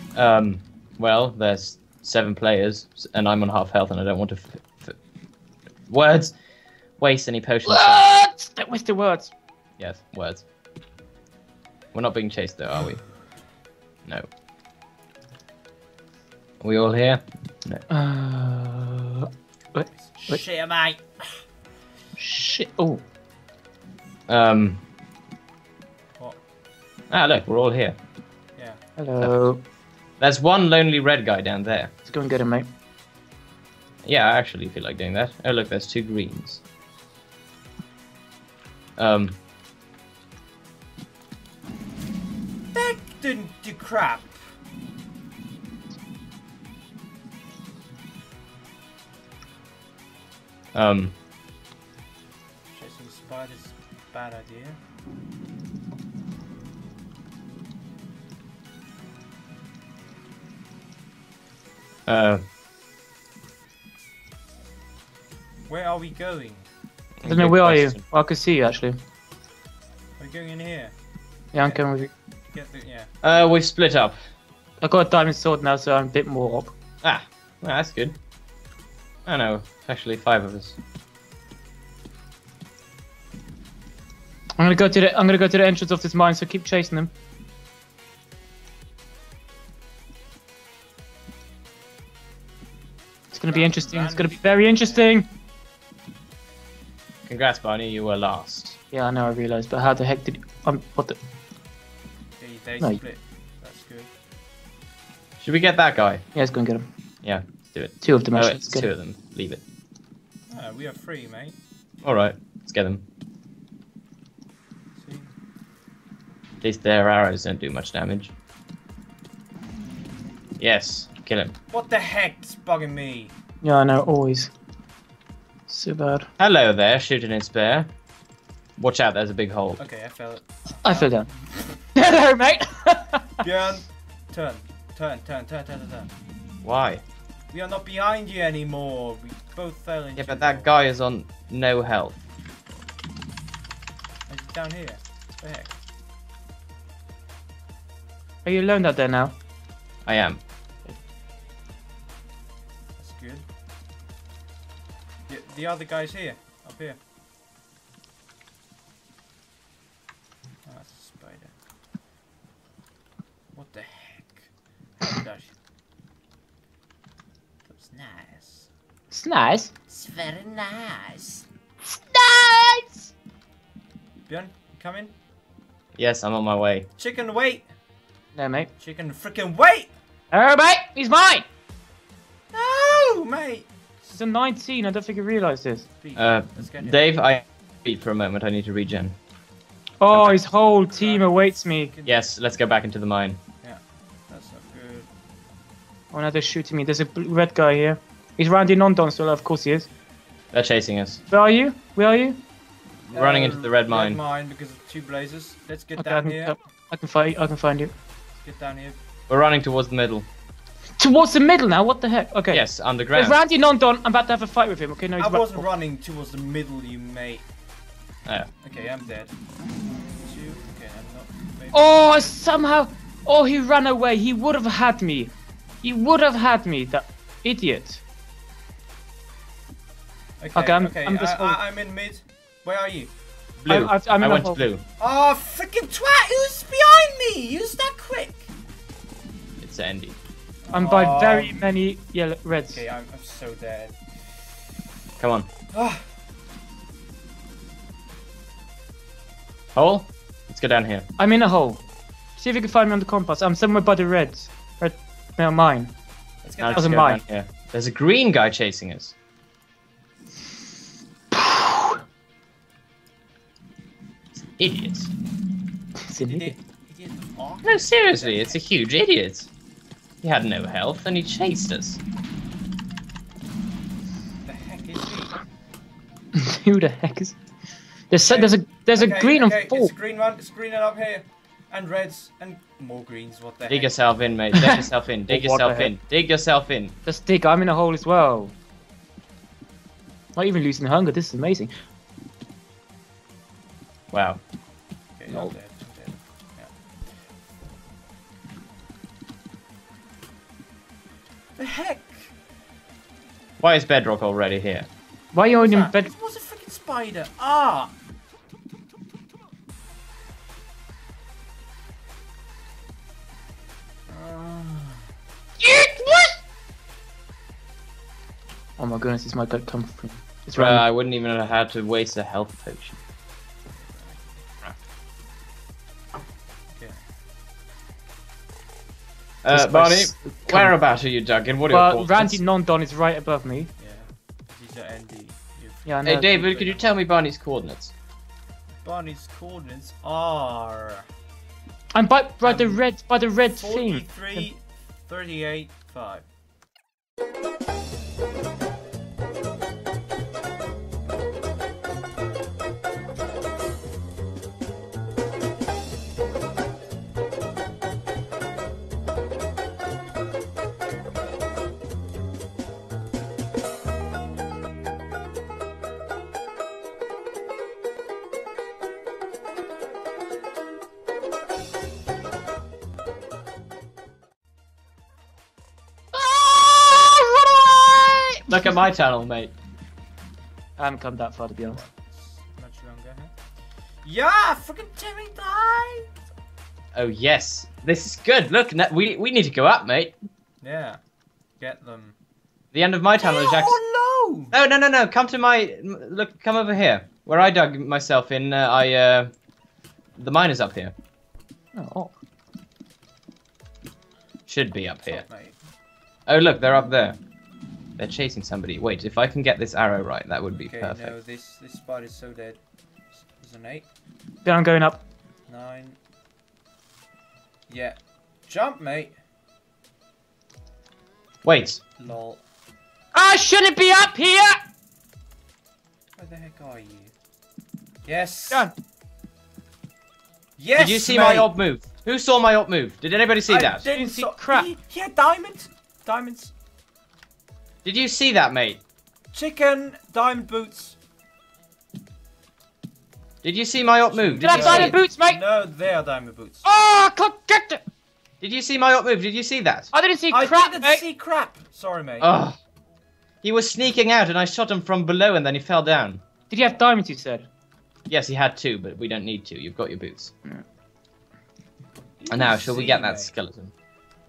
Um, well, there's seven players, and I'm on half health, and I don't want to. F- f- words. Waste any potions. What? Don't waste the words. yes, words. We're not being chased, though, are we? No. Are we all here? Uh, what? What? Shit, mate! Shit. Oh. Um. What? Ah, look, we're all here. Yeah. Hello. There's one lonely red guy down there. Let's go and get him, mate. Yeah, I actually feel like doing that. Oh, look, there's two greens. Um, That didn't do crap. um, Chasing spiders, bad idea. Uh, Where are we going? I don't know, where are you? Well, I can see you actually. We're going in here. Yeah, I'm coming with you. Get the yeah. Uh, we've split up. I got a diamond sword now, so I'm a bit more up. Ah, well, that's good. I know, actually five of us. I'm gonna go to the I'm gonna go to the entrance of this mine, so keep chasing them. It's gonna be interesting. It's gonna be very interesting. Congrats, Barney, you were last. Yeah, I know. I realized, but how the heck did um what the? They, they No. split. That's good. Should we get that guy? Yeah, let's go and get him. Yeah, let's do it. Two of them Oh, actually. it's Let's two of them. Leave it. Ah, we are free, mate. All right, let's get them. See? At least their arrows don't do much damage. Yes, kill him. What the heck's bugging me? Yeah, I know. Always. So bad. Hello there, shooting in spare. Watch out, there's a big hole. Okay, I fell it. I fell down. Hello, mate. Björn, turn, turn, turn, turn, turn, turn, turn. Why? We are not behind you anymore. We both fell into Yeah, but that guy is on no health. And he's down here. What the heck? Are you alone out there now? I am. The, the other guy's here, up here. Ah, oh, that's a spider. What the heck? Oh gosh. That's nice. It's nice. It's very nice. Nice. Björn, come in. Yes, I'm on my way. Chicken, wait! No, mate. Chicken, freaking wait! Oh, mate. He's mine. No, mate! He's a 19. I don't think you realised this. Uh, let's get him. Dave, I beat for a moment. I need to regen. Oh, his whole team awaits me. Yes, let's go back into the mine. That's not good. Oh, now they're shooting me. There's a red guy here. He's Randy Nondon, so of course he is. They're chasing us. Where are you? Where are you? Running Uh, into the red mine. Red mine because of two blazers. Let's get Okay, I down can, here. I can find. I can find you. Get down here. We're running towards the middle. Towards the middle now. What the heck? Okay. Yes, There's underground. Randy Nondon. I'm about to have a fight with him. Okay, no, he's I wasn't running towards the middle, you mate. Oh. Okay, I'm dead. Two. Okay, I'm not. Maybe. Oh, somehow. Oh, he ran away. He would have had me. He would have had me. That idiot. okay, okay, I'm- okay. I'm just I, I, I'm in mid. Where are you? Blue. I- I've- I'm I in a went to hole. blue. Oh, freaking twat! Who's behind me? Who's that quick? It's Andy. I'm by Oh. very many yellow reds. Okay, I'm, I'm so dead. Come on. Ah, Hole? Let's go down here. I'm in a hole. See if you can find me on the compass. I'm somewhere by the reds. Red. No, mine. let's Now get let's Doesn't down. mind. down here. There's a green guy chasing us. Idiot. It's an Idiot. idiot. Idiot. No, seriously, it's a huge idiot. He had no health and he chased us. the heck is he? Who the heck is? There's so- there's a there's a Okay, green okay, on four. It's a green one. It's green one up here. And reds. And more greens. What the Dig heck? yourself in, mate. Dig yourself in. Dig yourself in. Dig yourself in. Just dig. I'm in a hole as well. Not even losing hunger. This is amazing. Wow. Okay, No. The heck? Why is Bedrock already here? Why are you What's in that? bed? It was a freaking spider. Ah! Ah. Oh my goodness, this might get come from. It's Bruh, right. I wouldn't even have how to waste a health potion. Uh, Barney, whereabout are you, Duncan? What are your Well, coordinates? Randy Nondon is right above me. Yeah. These are Andy. You've- Yeah, I know. Hey, David, could you tell me Barney's coordinates? Barney's coordinates are I'm by, by the Um, red by the red thing. 43, 38, 5. Look at my tunnel, mate. I haven't come that far to be honest. Much longer, huh? Yeah, freaking Timmy died! Oh yes, this is good. Look, we we need to go up, mate. Yeah, get them. The end of my tunnel is actually. Oh no! No, no, no, no. Come to my look. Come over here, where I dug myself in. Uh, I uh, the mine is up here. Oh, Should be up here. Mate. Oh look, they're up there. They're chasing somebody. Wait, if I can get this arrow right, that would be Okay, perfect. no, this this spot is so dead. It's an 8, then I'm going up. 9. Yeah. Jump, mate. Wait, Lol. I shouldn't be up here. Where the heck are you? Yes! Done. Yes! did you see mate. my op move? Who saw my op move? Did anybody see I that? didn't Didn't see saw- crap. He, he had diamonds! Diamonds. Did you see that, mate? Chicken! Diamond boots! Did you see my op move? Did Did I you buy the it? boots, mate? No, they are diamond boots. Oh, I get it. Did you see my op move? Did you see that? I didn't see crap, I crap, didn't mate. see crap! Sorry, mate. Ugh. He was sneaking out and I shot him from below and then he fell down. Did he have diamonds? You said. Yes, he had two, but we don't need to. You've got your boots. You And now, shall we see, get that mate. skeleton?